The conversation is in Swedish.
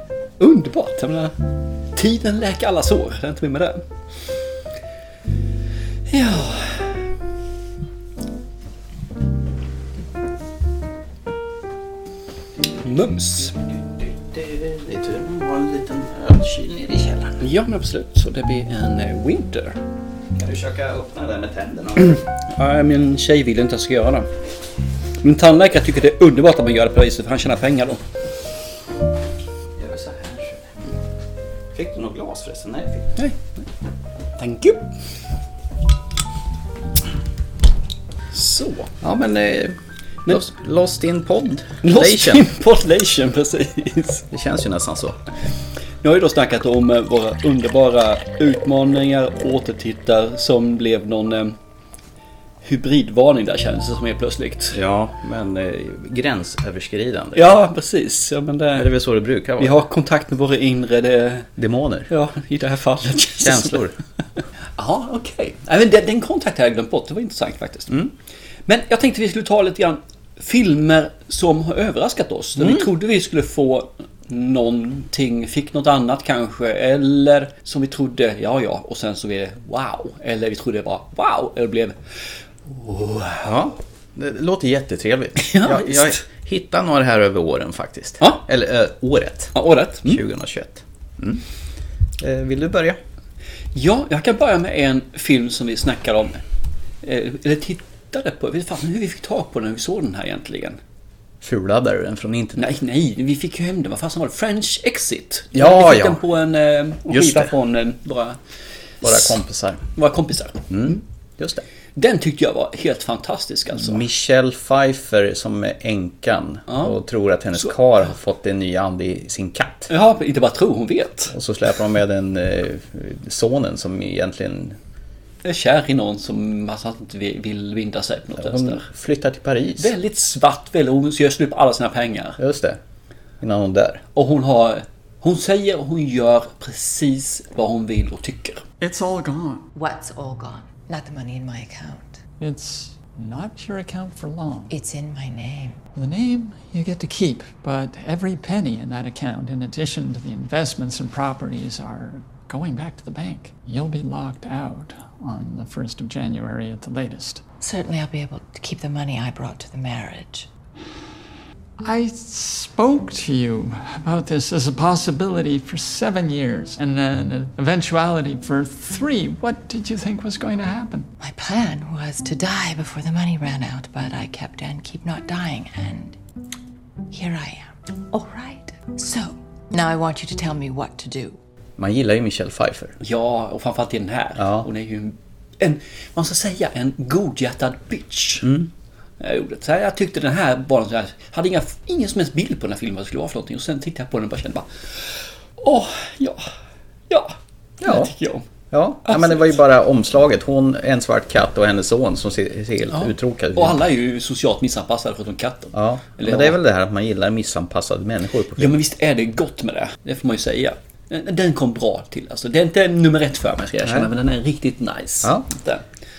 Underbart. Jag menar, tiden läker alla sår. Det är inte mer med det. Ja. Mums. Det är tur man har en liten ölkyl nere i källaren. Ja, men absolut. Så det blir en eh, winter. Kan du försöka öppna den med tänderna? Nej, min tjej vill inte att jag ska göra det. Min tandläkare tycker det är underbart att man gör det på det viset för han tjänar pengar då. Gör så här. Fick du något glas förresten? Nej, fick Nej. Thank you. Så. Ja, men... Eh, lost, lost in pod. Lost Station. in Podlation, precis. Det känns ju nästan så. Nu har ju då snackat om eh, våra underbara utmaningar, återtittar som blev någon eh, hybridvarning där kändes det som helt plötsligt. Ja, men eh, gränsöverskridande. Ja, precis. Ja, men Är det det, väl så det brukar vara? vi har kontakt med våra inre, det, Demoner. ja, i det här fallet. Känslor. Ja, okej. Nej, men Den, den kontakten hade jag glömt bort. Det var intressant faktiskt. Mm. Men jag Mm. tänkte vi skulle ta lite grann filmer som har överraskat oss. Vi trodde vi skulle få någonting, fick något annat kanske. Eller som vi trodde, ja ja. Och sen så blev det wow. Eller vi trodde det var wow. Eller blev wow. Ja, det låter jättetrevligt. Ja, jag, jag hittar några här över åren faktiskt. Ja. Eller äh, året. Ja, året. Mm. 2021. Mm. Eh, vill du börja? Ja, jag kan börja med en film som vi snackade om. Eh, eller tittade på. Jag vet fan hur vi fick tag på den, hur vi såg den här egentligen. Fulade du den från Nej, internet? nej, vi fick ju hem den. Vad fasen var det? French Exit. Ja, vi fick ja. den på en, eh, en Just skiva det. från eh, våra, Våra kompisar. våra kompisar. Mm. Just det. Den tyckte jag var helt fantastisk alltså. Michelle Pfeiffer som är änkan Ja. och tror att hennes Så- karl har fått en ny ande i sin katt. Ja, inte bara tro, hon vet. Och så släpar hon med den eh, sonen som egentligen Jag är kär i någon som alltså, inte vill vill binda sig på något hon vänster. flyttar till Paris. Väldigt svart, väldigt, hon gör slut på alla sina pengar. Just det. Innan hon dör. Och hon har... Hon säger och hon gör precis vad hon vill och tycker. It's all gone. What's all gone? Not the money in my account. It's not your account for long. It's in my name. The name you get to keep, but every penny in that account, in addition to the investments and properties, are going back to the bank. You'll be locked out on the 1st of January at the latest. Certainly, I'll be able to keep the money I brought to the marriage. I spoke to you about this as a possibility for seven years and then an eventuality for three. What did you think was going to happen? My plan was to die before the money ran out, but I kept and keep not dying, and here I am. All right. So, now I want you to tell me what to do. Man gillar ju Michelle Pfeiffer. Ja, och framförallt i den här. Hon är ju en, en... Man ska säga en godhjärtad bitch. Mm. Ordet. Så här, jag tyckte den här bara så här, hade inga, ingen som helst bild på den här filmen vad det skulle vara för någonting. Och sen tittade jag på den och bara kände bara... Åh, ja. Ja. Ja. Det tycker jag om. Ja, ja men det var ju bara omslaget. Hon, en svart katt och hennes son som ser, ser helt uttråkad ut. Och alla är ju socialt missanpassade förutom katten. Ja, Eller men det är ja. väl det här att man gillar missanpassade människor på Ja film. men visst är det gott med det. Det får man ju säga. Den den kom bra till alltså. Det är inte nummer ett för mig ska jag erkänna. Nej. Men den är riktigt nice. Ja. Den.